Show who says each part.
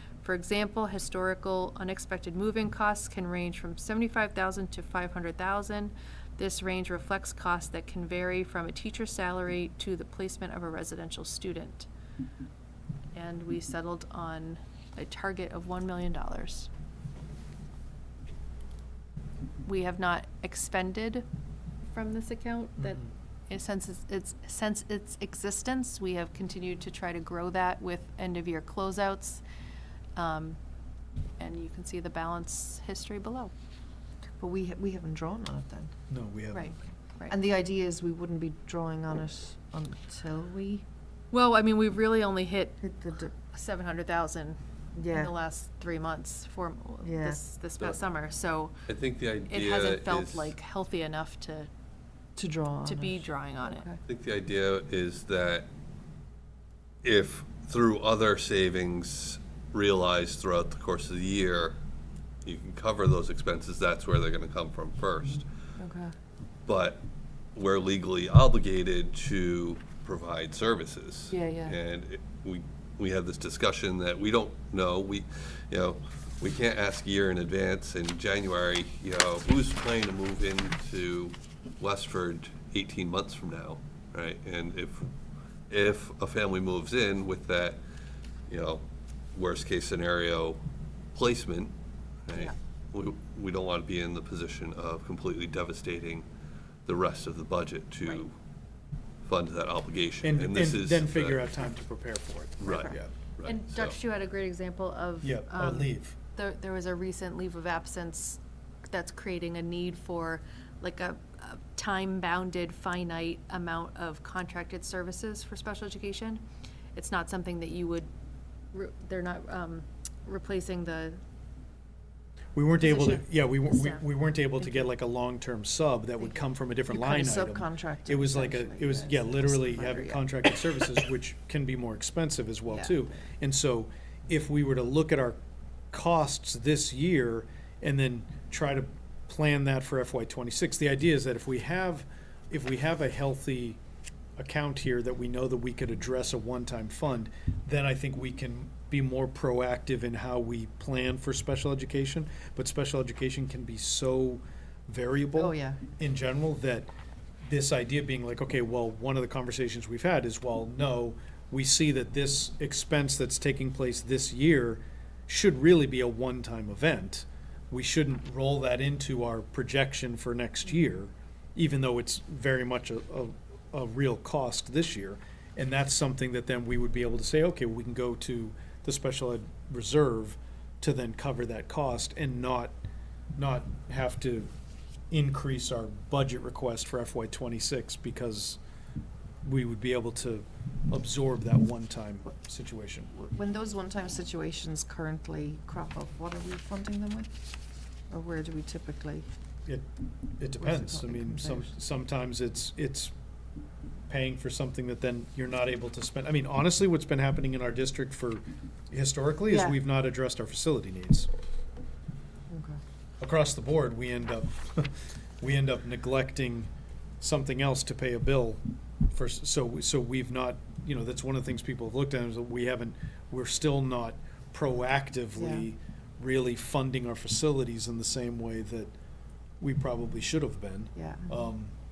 Speaker 1: For example, historical unexpected move-in costs can range from seventy-five thousand to five hundred thousand. This range reflects costs that can vary from a teacher's salary to the placement of a residential student. And we settled on a target of one million dollars. We have not expended from this account that,
Speaker 2: Mhm.
Speaker 1: eh, since it's- it's, since its existence, we have continued to try to grow that with end-of-year closeouts. Um, And you can see the balance history below.
Speaker 3: But we, ha- we haven't drawn on it then.
Speaker 2: No, we haven't.
Speaker 1: Right, right.
Speaker 3: And the idea is we wouldn't be drawing on it until we
Speaker 1: Well, I mean, we've really only hit
Speaker 3: hit the, d-
Speaker 1: seven hundred thousand in
Speaker 3: Yeah.
Speaker 1: the last three months, four,
Speaker 3: Yeah.
Speaker 1: this, this
Speaker 4: But-
Speaker 1: past summer, so.
Speaker 4: I think the idea
Speaker 1: It hasn't felt
Speaker 4: is-
Speaker 1: like healthy enough to,
Speaker 3: to draw on
Speaker 1: to be
Speaker 3: it.
Speaker 1: drawing on it.
Speaker 3: Okay.
Speaker 4: I think the idea is that if through other savings realized throughout the course of the year, you can cover those expenses, that's where they're gonna come from first.
Speaker 3: Okay.
Speaker 4: But we're legally obligated to provide services.
Speaker 3: Yeah, yeah.
Speaker 4: And it- we, we had this discussion that we don't know, we, you know, we can't ask a year in advance in January, you know, who's planning to move into Westford eighteen months from now, right? And if, if a family moves in with that, you know, worst-case scenario placement, right?
Speaker 1: Yeah.
Speaker 4: We, we don't want to be in the position of completely devastating the rest of the budget
Speaker 1: Right.
Speaker 4: to fund that obligation.
Speaker 2: And, and
Speaker 4: this is
Speaker 2: then figure
Speaker 4: the-
Speaker 2: out time to prepare for it.
Speaker 4: Right.
Speaker 2: Yeah.
Speaker 4: right,
Speaker 1: And
Speaker 4: so-
Speaker 1: Dr. Chu had a great example of.
Speaker 2: Yeah, or
Speaker 1: um,
Speaker 2: leave.
Speaker 1: There, there was a recent leave of absence that's creating a need for like a, a time-bounded finite amount of contracted services for special education. It's not something that you would, re- they're not, um, replacing the,
Speaker 2: We weren't able to,
Speaker 1: Position.
Speaker 2: yeah, we, weren't- we
Speaker 1: Staff.
Speaker 2: we weren't able to get like a long-term sub that would come from a different
Speaker 3: You kind
Speaker 2: line
Speaker 3: of
Speaker 2: item.
Speaker 3: subcontract
Speaker 2: It
Speaker 3: it
Speaker 2: was like a,
Speaker 3: essentially,
Speaker 2: it was,
Speaker 3: yeah,
Speaker 2: yeah,
Speaker 3: it's a
Speaker 2: literally
Speaker 3: subcontractor,
Speaker 2: having
Speaker 3: yeah.
Speaker 2: contracted services, which can be more expensive as well
Speaker 3: Yeah.
Speaker 2: too. And so if we were to look at our costs this year and then try to plan that for FY twenty-six, the idea is that if we have, if we have a healthy account here that we know that we could address a one-time fund, then I think we can be more proactive in how we plan for special education. But special education can be so variable.
Speaker 3: Oh, yeah.
Speaker 2: In general, that this idea being like, okay, well, one of the conversations we've had is, well, no, we see that this expense that's taking place this year should really be a one-time event. We shouldn't roll that into our projection for next year, even though it's very much a, a, a real cost this year. And that's something that then we would be able to say, okay, we can go to the special ed reserve to then cover that cost and not, not have to increase our budget request for FY twenty-six because we would be able to absorb that one-time situation.
Speaker 3: W- When those one-time situations currently crop up, what are we funding them with? Or where do we typically?
Speaker 2: It, it depends. I mean, some, sometimes it's, it's paying for something that then you're not able to spend. I mean, honestly, what's been happening in our district for, historically, is
Speaker 3: Yeah.
Speaker 2: we've not addressed our facility needs.
Speaker 3: Okay.
Speaker 2: across the board, we end up, we end up neglecting something else to pay a bill for, s- so, so we've not, you know, that's one of the things people have looked at, is that we haven't, we're still not proactively
Speaker 3: Yeah.
Speaker 2: really funding our facilities in the same way that we probably should have been.
Speaker 3: Yeah.
Speaker 2: Um,